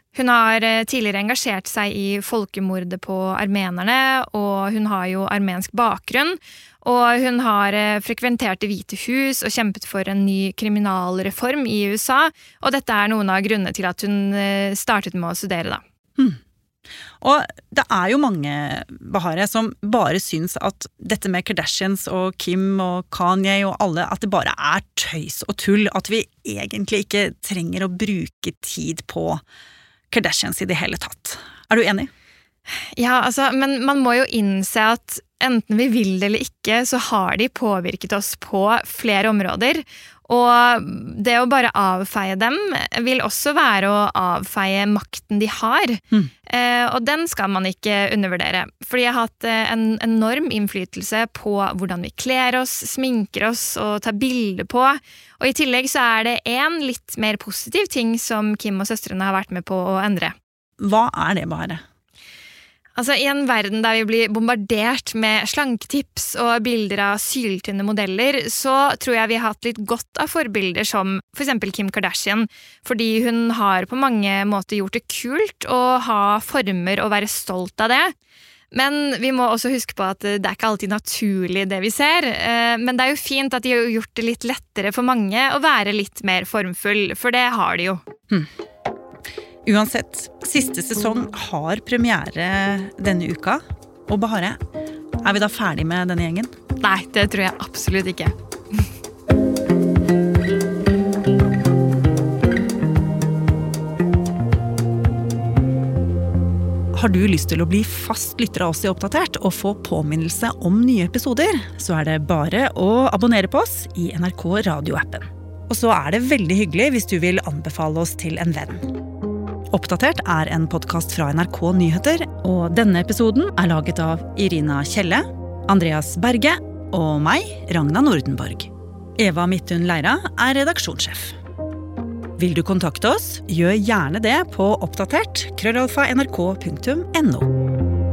Hun har tidligere engasjert seg i folkemordet på armenerne, og hun har jo armensk bakgrunn. Og hun har frekventert Det hvite hus og kjempet for en ny kriminalreform i USA. Og dette er noen av grunnene til at hun startet med å studere, da. Hmm. Og det er jo mange Bahare, som bare syns at dette med Kardashians og Kim og Kanye og alle, at det bare er tøys og tull. At vi egentlig ikke trenger å bruke tid på Kardashians i det hele tatt. Er du enig? Ja, altså, men man må jo innse at enten vi vil det eller ikke, så har de påvirket oss på flere områder. Og det å bare avfeie dem vil også være å avfeie makten de har. Mm. Eh, og den skal man ikke undervurdere. Fordi jeg har hatt en enorm innflytelse på hvordan vi kler oss, sminker oss og tar bilder på. Og i tillegg så er det én litt mer positiv ting som Kim og søstrene har vært med på å endre. Hva er det, Bahare? Altså, I en verden der vi blir bombardert med slanketips og bilder av syltynne modeller, så tror jeg vi har hatt litt godt av forbilder som f.eks. For Kim Kardashian, fordi hun har på mange måter gjort det kult å ha former og være stolt av det. Men vi må også huske på at det er ikke alltid naturlig, det vi ser. Men det er jo fint at de har gjort det litt lettere for mange å være litt mer formfull, for det har de jo. Hmm. Uansett, siste sesong har premiere denne uka. Og Bahare, er vi da ferdig med denne gjengen? Nei, det tror jeg absolutt ikke. Har du lyst til å bli fast lytter av oss i Oppdatert og få påminnelse om nye episoder, så er det bare å abonnere på oss i NRK radioappen. Og så er det veldig hyggelig hvis du vil anbefale oss til en venn. Oppdatert er en podkast fra NRK Nyheter, og denne episoden er laget av Irina Kjelle, Andreas Berge og meg, Ragna Nordenborg. Eva Midthun Leira er redaksjonssjef. Vil du kontakte oss, gjør gjerne det på oppdatert krøllalfa nrk.no.